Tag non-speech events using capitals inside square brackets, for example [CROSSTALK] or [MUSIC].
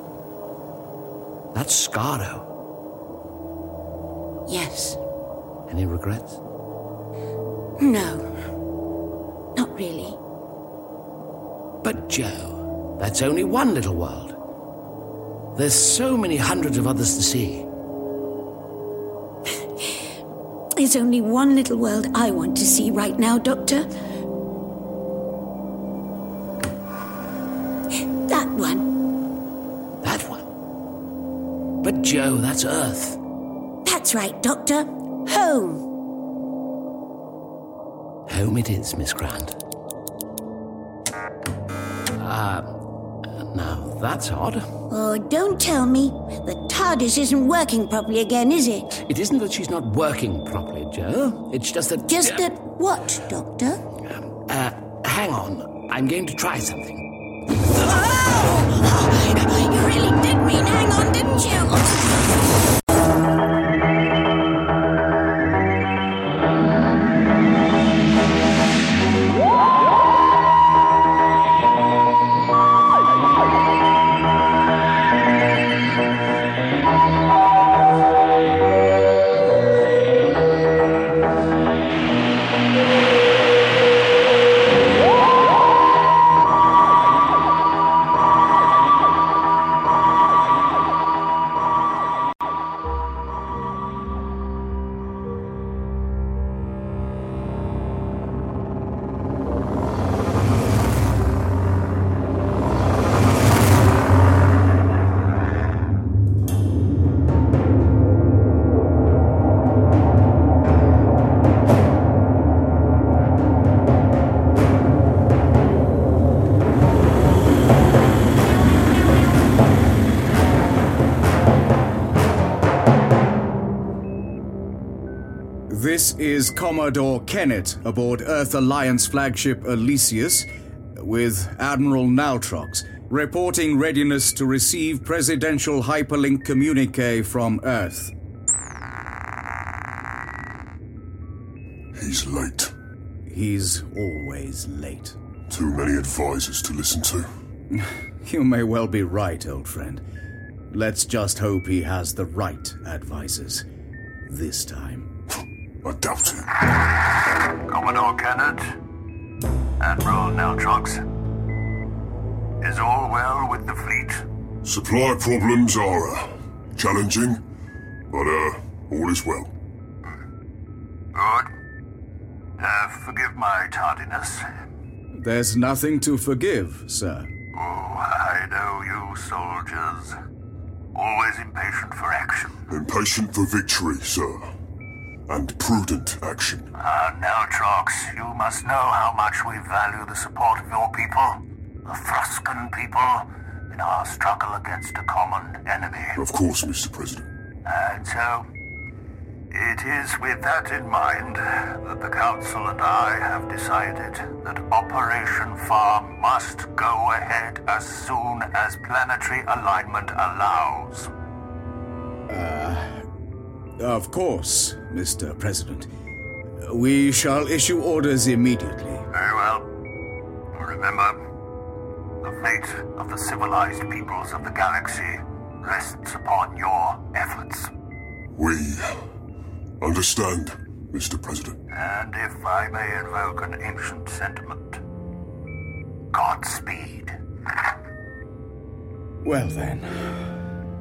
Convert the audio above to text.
That's Scardo. Yes. Any regrets? No. Not really. But Joe, that's only one little world. There's so many hundreds of others to see. There's only one little world I want to see right now, Doctor. That one. That one. But Joe, that's Earth. That's right, Doctor. Home. Home it is, Miss Grant. Ah, now that's odd. Oh, don't tell me. The TARDIS isn't working properly again, is it? It isn't that she's not working properly, Joe. It's just that. Just Uh, that what, Doctor? Uh, hang on. I'm going to try something. Oh! You really did mean hang on, didn't you? This is Commodore Kennett aboard Earth Alliance flagship Elysius with Admiral Naltrox, reporting readiness to receive presidential hyperlink communique from Earth. He's late. He's always late. Too many advisors to listen to. [LAUGHS] You may well be right, old friend. Let's just hope he has the right advisors. [LAUGHS] This time. I doubt it. Commodore Kennett, Admiral Neltrox. Is all well with the fleet? Supply problems are uh, challenging, but uh, all is well. Good. Uh, forgive my tardiness. There's nothing to forgive, sir. Oh, I know you soldiers. Always impatient for action. Impatient for victory, sir, and prudent action. Ah, Neltrox, you must know how much we value the support of your people, the Fruscan people, in our struggle against a common enemy. Of course, Mr. President. And so, it is with that in mind that the Council and I have decided that Operation Farm must go ahead as soon as planetary alignment allows. Of course, Mr. President. We shall issue orders immediately. Very well. Remember, the fate of the civilized peoples of the galaxy rests upon your efforts. We understand, Mr. President. And if I may invoke an ancient sentiment, Godspeed. Well then.